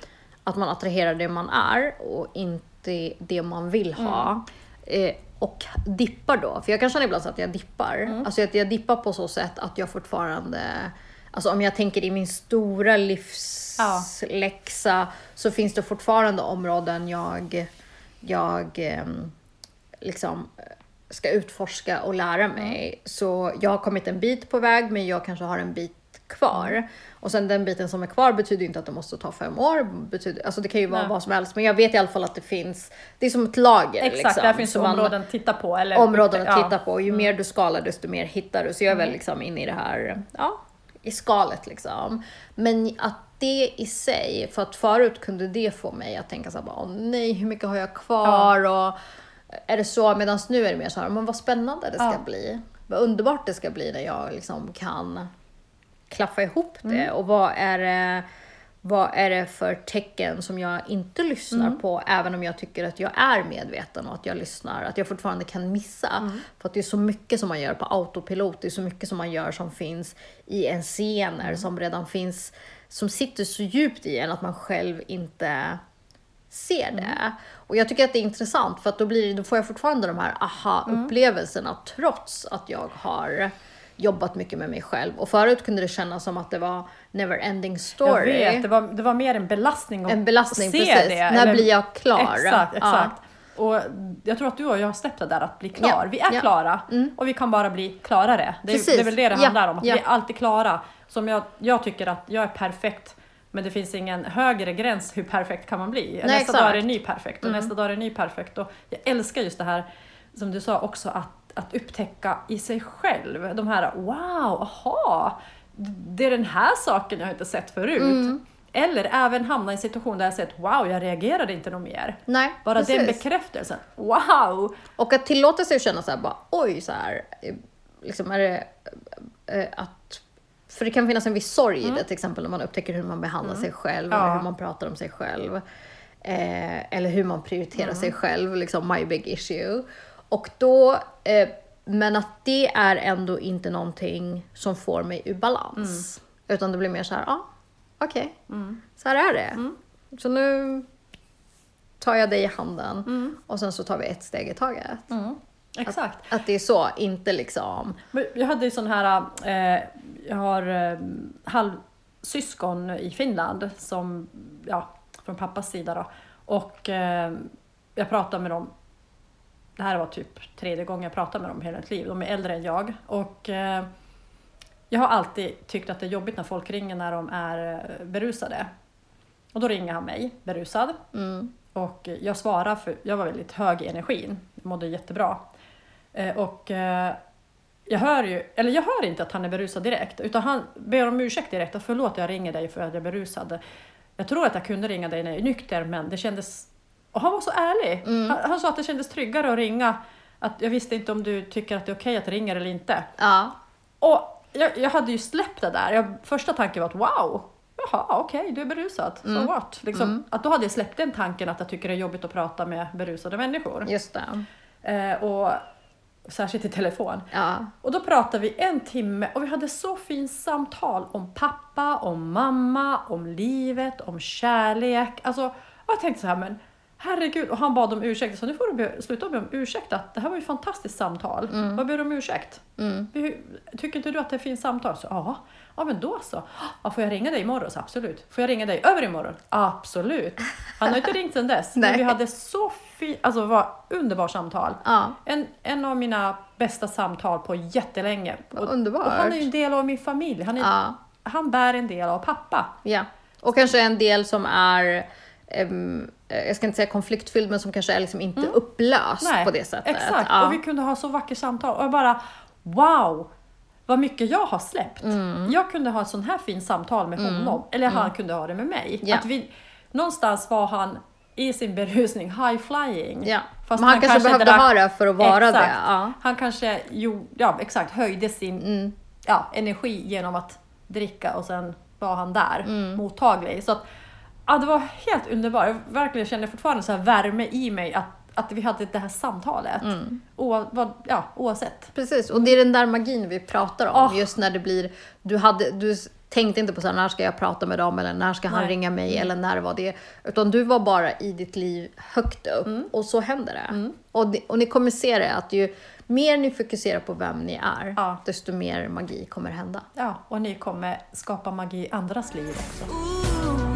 att man attraherar det man är och inte det man vill ha. Eh, och dippar då, för jag kan känna ibland så att jag dippar. Alltså att jag dippar på så sätt att jag fortfarande, alltså om jag tänker i min stora livsläxa så finns det fortfarande områden jag, jag ehm, liksom ska utforska och lära mig. Så jag har kommit en bit på väg, men jag kanske har en bit kvar. Och sen den biten som är kvar betyder inte att det måste ta fem år. Betyder, alltså det kan ju vara Nej. vad som helst, men jag vet i alla fall att det finns, det är som ett lager. Exakt, liksom, där finns man- områden att titta på. Eller, områden att ja. Mm. titta på. Ju mer du skalar desto mer hittar du. Så jag är väl liksom inne i det här, ja, i skalet liksom. Men att det i sig, för att förut kunde det få mig att tänka så här, bara, åh nej, hur mycket har jag kvar? Och är det så? Medan nu är det mer så här, men vad spännande det ska Ja. bli. Vad underbart det ska bli när jag liksom kan klaffa ihop det. Mm. Och vad är det vad är det för tecken som jag inte lyssnar Mm. på, även om jag tycker att jag är medveten och att jag lyssnar, att jag fortfarande kan missa. Mm. För att det är så mycket som man gör på autopilot, det är så mycket som man gör som finns i en scener, Mm. som redan finns, som sitter så djupt i en att man själv inte ser det. Mm. Och jag tycker att det är intressant, för att då, blir, det- då får jag fortfarande de här aha-upplevelserna, trots att jag har jobbat mycket med mig själv. Och förut kunde det kännas som att det var never ending Jag story. vet, det var, det var mer en belastning att En belastning, se precis. det. När eller- blir jag klar? Exakt, Ja. exakt. Och jag tror att du och jag har släppt det där att bli klar. Ja, Vi är ja. klara Mm. och vi kan bara bli klarare. Det är, det är väl det det Ja, handlar om, att ja. vi är alltid klara. Som jag, jag tycker att jag är perfekt, men det finns ingen högre gräns hur perfekt kan man bli. nästa exakt. dag är det ny perfekt och Mm. nästa dag är det ny perfekt. Och jag älskar just det här, som du sa också, att, att upptäcka i sig själv. De här, wow, aha, det är den här saken jag inte sett förut. Mm. Eller även hamna i en situation där jag sett, wow, jag reagerade inte något mer. Nej, Bara precis. den bekräftelsen. Wow! Och att tillåta sig att känna så här, bara oj, så här, eh, liksom är det eh, att för det kan finnas en viss sorg i det, till exempel när man upptäcker hur man behandlar sig själv, Mm. Ja. eller hur man pratar om sig själv. Eh, eller hur man prioriterar Mm. sig själv, liksom my big issue. Och då, eh, men att det är ändå inte någonting som får mig ur balans. Mm. Utan det blir mer så här, ja, ah, okej, så här är det. Mm. Så nu tar jag dig i handen Mm. och sen så tar vi ett steg i taget. Exakt. Att det är så, inte liksom... Jag hade ju sån här, eh, jag har eh, halvsyskon i Finland som, ja, från pappas sida då. Och eh, jag pratar med dem det här var typ tredje gången jag pratade med dem hela mitt liv. De är äldre än jag. Och eh, jag har alltid tyckt att det är jobbigt när folk ringer när de är eh, berusade. Och då ringer han mig, berusad. Mm. Och jag svarar för jag var väldigt hög i energin. Jag mådde jättebra. Eh, och eh, jag hör ju, eller jag hör inte att han är berusad direkt. Utan han ber om ursäkt direkt. Och förlåt jag ringer dig för att jag är berusad. Jag tror att jag kunde ringa dig när jag är nykter men det kändes... Och han var så ärlig. Han, han sa att det kändes tryggare att ringa. Att jag visste inte om du tycker att det är okej att ringa eller inte. Ja. Och jag, jag hade ju släppt det där. Jag, första tanken var att wow, jaha okej du är berusad, so what? Liksom, Att då hade jag släppt den tanken att jag tycker det är jobbigt att prata med berusade människor. Just det. Eh, och särskilt i telefon. Ja. Och då pratade vi en timme och vi hade så fint samtal om pappa, om mamma, om livet, om kärlek. Alltså, jag tänkte så här, men herregud. Och han bad om ursäkt. Så nu får du be, sluta be om ursäkt. Att det här var ju ett fantastiskt samtal. Vad ber du om ursäkt? Mm. Tycker inte du att det är ett fint samtal? Så, ja. ja, men då så. Ja, får jag ringa dig imorgon? Så, absolut. Får jag ringa dig över imorgon? Absolut. Han har inte ringt sedan dess. Men vi hade så fint, alltså det var underbart samtal. Ja. En, en av mina bästa samtal på jättelänge. Och, underbart. och han är ju en del av min familj. Han, är, Ja. han bär en del av pappa. Ja. Och kanske en del som är, jag ska inte säga konfliktfylld, men som kanske är liksom inte upplöst på det sättet. Exakt, Ja. och vi kunde ha så vackert samtal. Och jag bara, wow! Vad mycket jag har släppt. Mm. Jag kunde ha ett sån här fint samtal med honom. Eller han kunde ha det med mig. Ja. Att vi, någonstans var han i sin berusning high flying. Ja. Fast Men han, kanske behövde drack- ha det för att vara Exakt. det. Ja. Han kanske jo, ja, exakt, höjde sin Mm. ja, energi genom att dricka och sen var han där, Mm. mottaglig. Så att, ja, det var helt underbart. Jag verkligen känner fortfarande så här värme i mig att, att vi hade det här samtalet. Mm. O, vad, ja, oavsett. Precis, och det är den där magin vi pratar om. Åh. Just när det blir, du, hade, du tänkte inte på så här, när ska jag prata med dem eller när ska han Nej. ringa mig eller när var det. Utan du var bara i ditt liv högt upp Mm. och så händer det. Och, ni- och ni kommer se det att ju mer ni fokuserar på vem ni är, Ja. desto mer magi kommer hända. Ja, och ni kommer skapa magi i andras liv också.